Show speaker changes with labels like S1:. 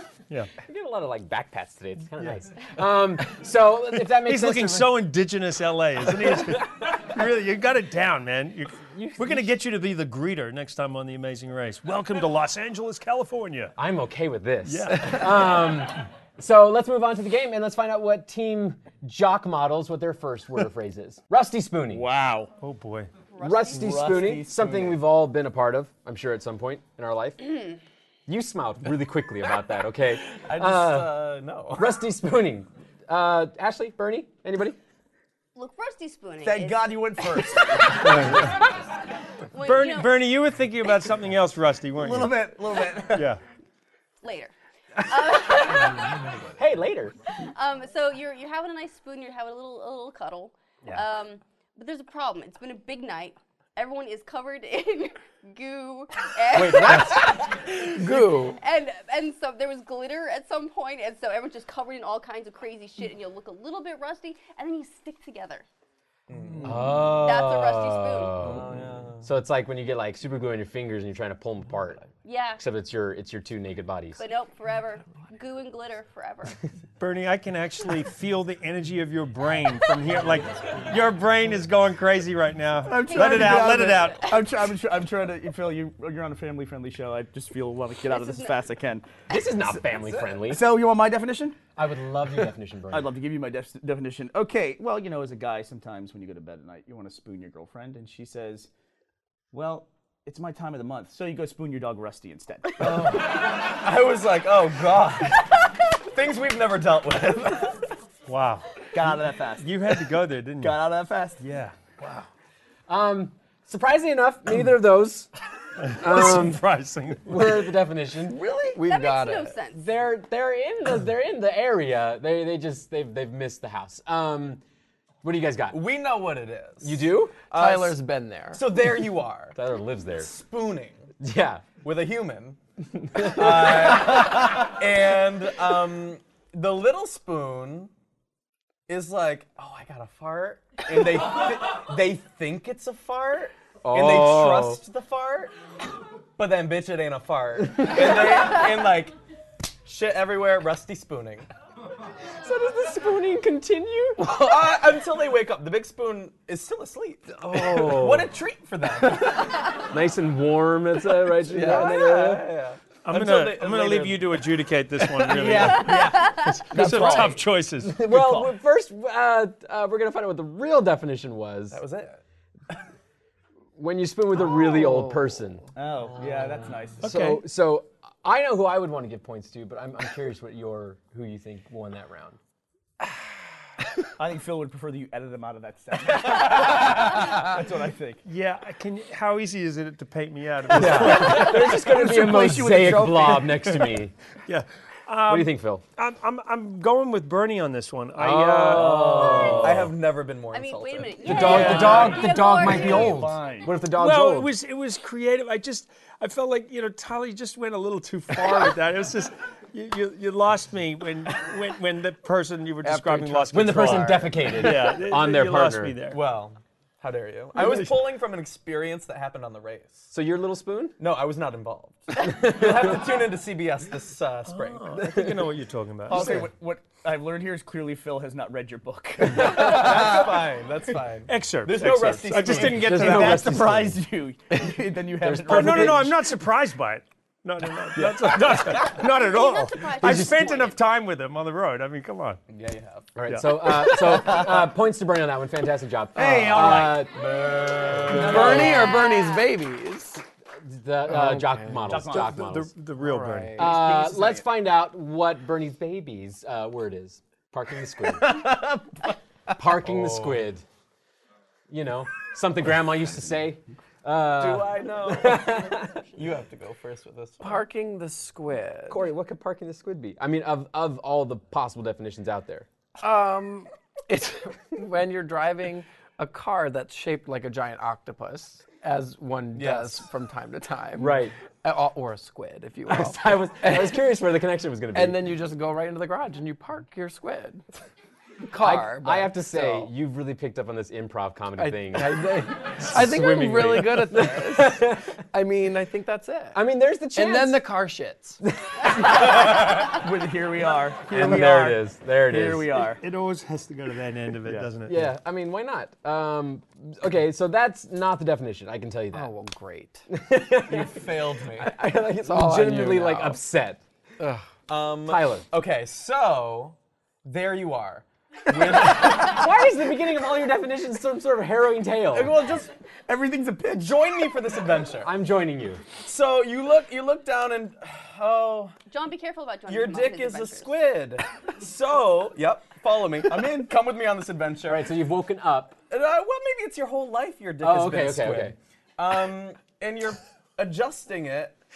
S1: Yeah.
S2: I get a lot of like backpats today. It's kind of nice. Um, so if that makes
S1: He's
S2: sense
S1: looking
S2: to-
S1: so indigenous, LA, isn't he? really, you got it down, man. You- we're gonna get you to be the greeter next time on The Amazing Race. Welcome to Los Angeles, California.
S2: I'm okay with this. Um,
S1: Yeah.
S2: So let's move on to the game and let's find out what team jock models what their first word or phrase is. Rusty spooning.
S3: Wow.
S1: Oh boy.
S2: Rusty,
S3: Rusty
S2: spooning, something
S3: spooning.
S2: we've all been a part of, I'm sure, at some point in our life. You smiled really quickly about that, okay?
S4: I just uh, no.
S2: Rusty spooning. Uh, Ashley, Bernie, anybody?
S5: Look, rusty spooning.
S3: Thank
S5: is
S3: God you went first.
S5: when, you
S1: Bernie,
S5: know-
S1: Bernie, you were thinking about something else, Rusty, weren't
S3: A little
S1: you?
S3: bit, a little bit.
S1: Yeah.
S5: Later. Uh,
S2: Hey, later.
S5: Um, so you're you're having a nice spoon. You're having a little a little cuddle. Um, but there's a problem. It's been a big night. Everyone is covered in goo. And,
S2: Goo.
S5: and and so there was glitter at some point, and so everyone's just covered in all kinds of crazy shit, and you'll look a little bit rusty, and then you stick together.
S2: Oh.
S5: That's a rusty spoon.
S4: Oh,
S2: So it's like when you get like super glue on your fingers and you're trying to pull them apart.
S5: Yeah.
S2: Except it's your it's your two naked bodies.
S5: but nope, forever. Goo and glitter forever.
S1: Bernie, I can actually feel the energy of your brain from here. Like, your brain is going crazy right now. let it out, let it out.
S3: I'm, try, I'm, try, I'm trying to, you Phil, you, you're on a family friendly show. I just feel want to get out of this as fast as I can.
S2: this is not family friendly.
S3: So, you want my definition?
S2: I would love your definition, Bernie.
S3: I'd love to give you my def- definition. Okay, well, you know, as a guy, sometimes when you go to bed at night, you want to spoon your girlfriend, and she says, Well, it's my time of the month, so you go spoon your dog Rusty instead.
S4: I was like, oh god, things we've never dealt with.
S1: Wow.
S3: Got out of that fast.
S1: You had to go there, didn't you?
S3: Got out of that fast.
S1: Yeah.
S2: Um, surprisingly enough, neither of those
S3: Um,
S1: Surprising.
S2: were the definition.
S6: Really? We've
S5: that
S6: got
S5: makes
S6: it.
S5: no sense.
S2: They're they're in the they're in the area. They they just they've they've missed the house. Um, what do you guys got?
S4: We know what it is.
S2: You do? Uh,
S6: Tyler's been there.
S4: So there you are,
S2: Tyler lives there.
S4: spooning
S2: Yeah.
S4: with a human, Uh, and um, the little spoon is like, oh, I got a fart, and they thi- they think it's a fart, and they
S2: Oh.
S4: trust the fart, but then bitch, it ain't a fart, and, they, and like shit everywhere, rusty spooning.
S2: So does the spooning continue?
S4: Uh, until they wake up. The big spoon is still asleep.
S2: Oh.
S4: what a treat for them. yeah,
S2: nice and warm. It's uh, right in
S4: yeah,
S2: that area.
S4: yeah.
S1: I'm
S4: Until
S1: gonna,
S4: they-
S1: I'm gonna
S4: later.
S1: leave you to adjudicate this one. Really,
S3: That's
S1: these are
S3: right.
S1: tough choices.
S2: Well, we- first uh, uh, we're gonna find out what the real definition was.
S4: That was it.
S2: when you spoon with a really old person.
S3: Oh, yeah, that's nice.
S2: So, so I know who I would want to give points to, but I'm, I'm curious what your who you think won that round.
S3: I think Phil would prefer that you edit him out of that segment. that's what I think.
S1: Yeah, I can. How easy is it to paint me out? Of this?
S2: There's just going to be a
S3: replace you with a
S2: mosaic
S3: trophy.
S2: blob next to me.
S1: Yeah,
S2: what do you think, Phil?
S1: I'm, I'm, I'm going with Bernie on this one. I, uh,
S4: I have never been more
S5: I mean,
S4: insulted.
S5: wait a minute.
S2: The dog, the dog,
S5: Yeah,
S2: the dog might be
S5: Gordon.
S2: old.
S3: Fine.
S2: What if the dog's
S1: well,
S2: old?
S1: it was it was creative. I just I felt like you know Tali just went a little too far with that. It was just you, you, you lost me when when when the person you were describing lost
S2: when the person
S1: control.
S2: defecated
S1: yeah
S2: on their
S1: you
S2: partner.
S1: Lost me there.
S4: Well, how dare you? I was pulling from an experience that happened on the race.
S2: So your little spoon?
S4: No, I was not involved. You'll have to tune into CBS this uh, spring.
S1: I think I know what you're talking about.
S3: Okay, what, what I've learned here is clearly Phil has not read your book.
S4: That's fine. That's fine.
S1: Excerpts.
S4: There's no
S1: excerpts.
S4: rusty
S1: I just
S4: spoon.
S1: didn't get
S2: There's
S1: to
S2: no
S1: that.
S3: that
S2: rusty spoon.
S3: surprised you. then you haven't
S1: Oh
S3: read
S1: no, no,
S3: it.
S1: no! I'm not surprised by it. No, no, no, not, not, not at all.
S5: surprised.
S1: I
S5: He's just-
S1: spent enough time with him on the road. I mean, come on.
S4: Yeah, you have.
S2: All right. So, uh, so uh, points to Bernie on that one. Fantastic job.
S3: Hey, all
S2: uh,
S6: Bernie or Bernie's babies?
S2: The uh, jock models.
S3: Jock
S2: Jock
S1: The,
S2: models.
S1: the real Bernie.
S2: Uh, let's find out what Bernie's baby's uh, word is. Parking the squid. Parking the squid. You know, something grandma used to say.
S4: Do I know? you have to go first with this one.
S6: Parking the squid.
S2: Corey, what could parking the squid be? I mean, of, of all the possible definitions out there.
S6: Um, it's when you're driving a car that's shaped like a giant octopus, as one
S4: Yes.
S6: does from time to time.
S2: Right.
S6: Uh, Or a squid, if you will.
S2: I was, I was curious where the connection was going to be.
S6: and then you just go right into the garage and you park your squid car.
S2: I
S6: but
S2: have to say,
S6: still.
S2: you've really picked up on this improv comedy
S6: I,
S2: thing.
S6: I, I think
S2: Swimmingly.
S6: I'm really good at this. I mean, I think that's it.
S2: I mean, there's the chance.
S6: and then the car shits.
S3: Well, here we are. Here
S2: And
S3: we
S2: there
S3: are.
S2: it is. There it is.
S3: Here we are.
S1: It always has to go to that end of it, doesn't it?
S2: Yeah, I mean, why not? Um, okay, so that's not the definition. I can tell you that.
S6: Oh well, great.
S4: You failed me.
S2: I like it's
S6: all on you
S2: legitimately like
S6: now.
S2: upset.
S4: Um,
S2: Tyler,
S4: okay, so there you are.
S2: why is the beginning of all your definitions some sort of harrowing tale?
S4: Well, just everything's a pitch. Join me for this adventure.
S2: I'm joining you.
S4: So you look, you look down, and oh,
S5: John, be careful about John.
S4: your dick is a squid. So, yep, follow me. I'm in. Come with me on this adventure.
S2: All right, so you've woken up.
S4: Uh, well, maybe it's your whole life your dick
S2: Oh,
S4: has
S2: okay,
S4: been
S2: okay,
S4: squid.
S2: okay.
S4: Um, and you're adjusting it